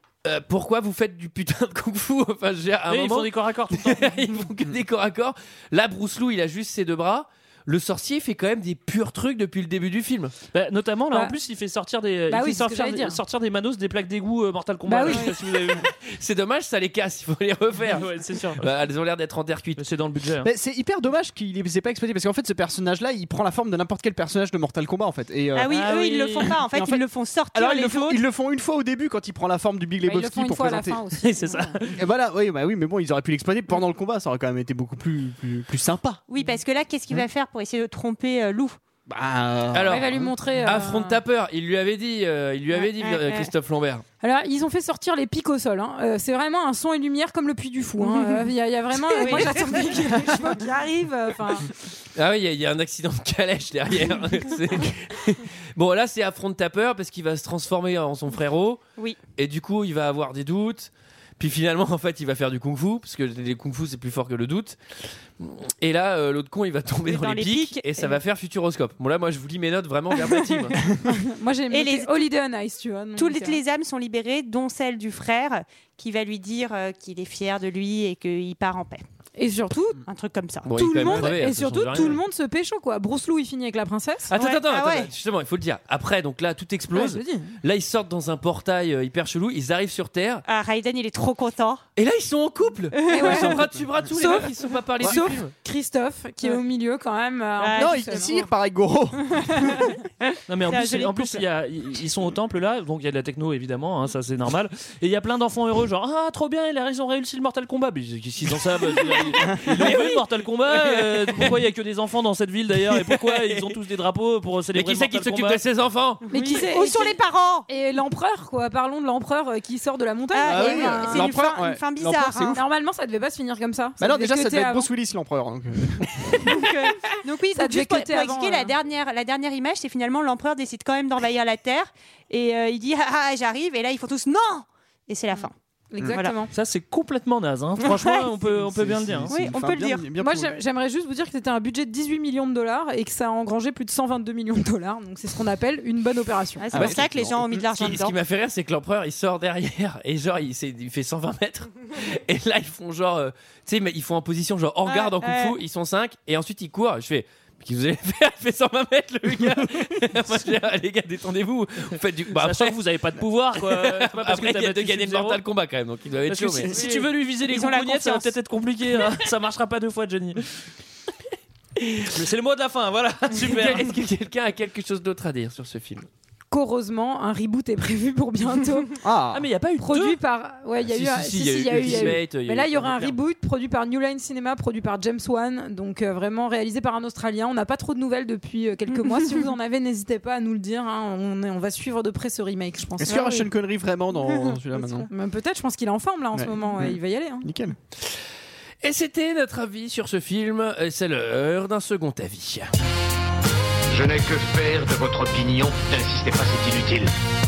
euh, pourquoi vous faites du putain de kung-fu Enfin, je veux dire, à un Et ils moment, font des corps à corps tout le temps. ils font que des corps à corps. Là, Bruce Lou, il a juste ses deux bras. Le sorcier fait quand même des purs trucs depuis le début du film. Bah, notamment, là, Bah- en plus, il fait sortir des, Bah il oui, c'est fait ce que sortir, j'allais dire. sortir des manos des plaques d'égout euh, Mortal Bah Kombat. oui. je sais pas si vous avez vu. C'est dommage, ça les casse. Il faut les refaire. Ouais, c'est sûr. Bah, elles ont l'air d'être en terre cuite. Mais C'est dans le budget. hein. Mais c'est hyper dommage qu'il les ait pas exploité parce qu'en fait ce personnage là il prend la forme de n'importe quel personnage de Mortal Kombat en fait. Et, euh, Ah oui, Ah eux, oui. ils le font pas. En fait, en fait- ils le font sortir. Alors ils les le, font, autres. ils le font une fois au début quand il prend la forme du Big Bah, Ils le Lebowski font une pour fois à la présenter. fin aussi. euh. C'est ça. Et voilà, oui, bah oui, mais bon, ils auraient pu l'exploiter pendant le combat, ça aurait quand même été beaucoup plus, plus, plus sympa. Oui, parce que là, qu'est-ce qu'il va faire pour essayer de tromper euh, loup Bah, Alors, Ouais, il va lui montrer. euh, affronte ta peur. Il lui avait dit, euh, il lui avait Ouais, dit ouais, euh, ouais. Christophe Lambert. Alors, ils ont fait sortir les pics au sol. hein. Euh, c'est vraiment un son et lumière comme le puits du fou. hein. Euh, Il y, a- il y a vraiment. Moi, j'attendais qu'il y ait des chevaux qui arrivent. euh, Enfin, Ah oui, il y a- il y, a un accident de calèche derrière. C'est- bon, là, c'est affronte ta peur parce qu'il va se transformer en son frérot. Oui. Et du coup, il va avoir des doutes. Puis finalement, en fait, il va faire du kung-fu parce que les kung-fu c'est plus fort que le doute. Et là, euh, l'autre con, il va tomber Et dans, dans les les pics, pics, et ça et- va faire Futuroscope. Bon là, moi, je vous lis mes notes vraiment verbatim. moi, j'ai aimé. les- Holiday on Ice, tu vois. donc, Tous les, euh, les âmes sont libérées, dont celle du frère, qui va lui dire euh, qu'il est fier de lui et qu'il part en paix. Et surtout, Un truc comme ça. Bon, il est tout quand le même monde. crevé, et ça change surtout, rien. tout le monde se pécho, quoi. Bruce Lou, il finit avec la princesse. Attends, Ouais. attends, Ah attends, ouais. attends, justement, il faut le dire. Après, donc là, tout Ouais, je explose. le dis. Là, ils sortent dans un portail euh, hyper chelou. Ils arrivent sur Terre. Ah, Raiden, il est trop content. Et là, ils sont en couple. Ils sont bras dessus, bras dessous. Les Sauf- mecs, ils se sont pas parlé Sauf du film. Christophe, qui est Ouais. au milieu quand même. euh, un Ouais. peu non, tout il seul. tire par Goro. Non mais en C'est un plus, joli en plus couple. il y a- ils ils sont au temple là, donc il y a de la techno évidemment, hein, ça c'est normal. Et il y a plein d'enfants heureux, genre ah trop bien, ils ont réussi le Mortal Kombat. Mais qu'est-ce qu'ils en savent Ils ils l'ont vu le Mortal Kombat. euh, pourquoi il y a que des enfants dans cette ville d'ailleurs Et pourquoi ils ont tous des drapeaux pour Mais célébrer qui c'est qui Mortal s'occupe Kombat de ses enfants Mais qui c'est Où sont Oh, les parents Et l'empereur, quoi. Parlons de l'empereur euh, qui sort de la montagne. Ah, Ah et oui, ben, euh, c'est une l'empereur, fin, une ouais. fin L'empereur, bizarre. c'est hein. Normalement, ça devait pas se finir comme ça. Bah non, déjà, ça cuter devait être avant. Ah, Bruce Willis l'empereur. donc, euh. Ah, Donc oui, Ça donc devait juste pour, cutter pour avant, expliquer euh. la dernière, la dernière image, c'est finalement l'empereur décide quand même d'envahir la Terre et euh, il dit ah, ah, j'arrive et là ils font tous non et Mm. c'est la fin. Ah, Ah Exactement. Ça c'est complètement naze. hein. Franchement, on peut on peut bien le dire. hein. C'est- Oui, c'est une on fin peut le bien- dire. bien Moi, prouvée. j'aim- j'aimerais juste vous dire que c'était un budget de 18 millions de dollars et que ça a engrangé plus de 122 millions de dollars. Donc, c'est ce qu'on appelle une bonne opération. Ouais, c'est Ah pour ouais, ça que les gens ont mis de Ce l'argent qui, ce dedans. qui m'a fait rire, c'est que l'empereur il sort derrière et genre il, s'est- il fait 120 mètres. Et là, ils font genre, euh, tu sais, mais ils font en position genre en garde en kung fu. ouais. Ils sont 5 et ensuite ils courent. Je fais. mais Qu'est-ce que vous allez faire Il fait 120 mètres le gars Moi, je dis, ah, Les gars, détendez-vous Vous faites du. Bah, Sachant après, que vous avez pas de pouvoir quoi. C'est pas parce après, que t'as il y a de battu gagner le Sub-Zero. Mortal Combat quand même, donc il doit être Parce que chaud. si, Mais... si tu veux lui viser les Ils ont la gougounettes, ça va confiance. peut-être être compliqué. hein. ça marchera pas deux fois, Johnny. Mais c'est le mot de la fin, hein, voilà. Super. Est-ce que quelqu'un a quelque chose d'autre à dire sur ce film Qu'heureusement, un reboot est prévu pour bientôt. Ah, Ah mais il y a pas eu de produit par. Ouais, il y a eu un. Ah, Si, si, il y a eu il y a eu. Ultimate. il y a Mais eu là, il y aura un plein de reboot produit par New Line Cinema, produit par James Wan, donc euh, vraiment réalisé par un Australien. On n'a pas trop de nouvelles depuis euh, quelques mois. Si vous en avez, n'hésitez pas à nous le dire. hein. On, est- on va suivre de près ce remake, je pense. est-ce qu'il y aura Ah oui. Sean Connery vraiment dans dans celui-là maintenant Mais Peut-être, je pense qu'il est en forme là en Ouais. ce moment. ouais, Ouais. Il va y aller. hein. Nickel. Et c'était notre avis sur ce film. Et C'est l'heure d'un second avis. Je n'ai que faire de votre opinion. N'insistez pas, c'est inutile.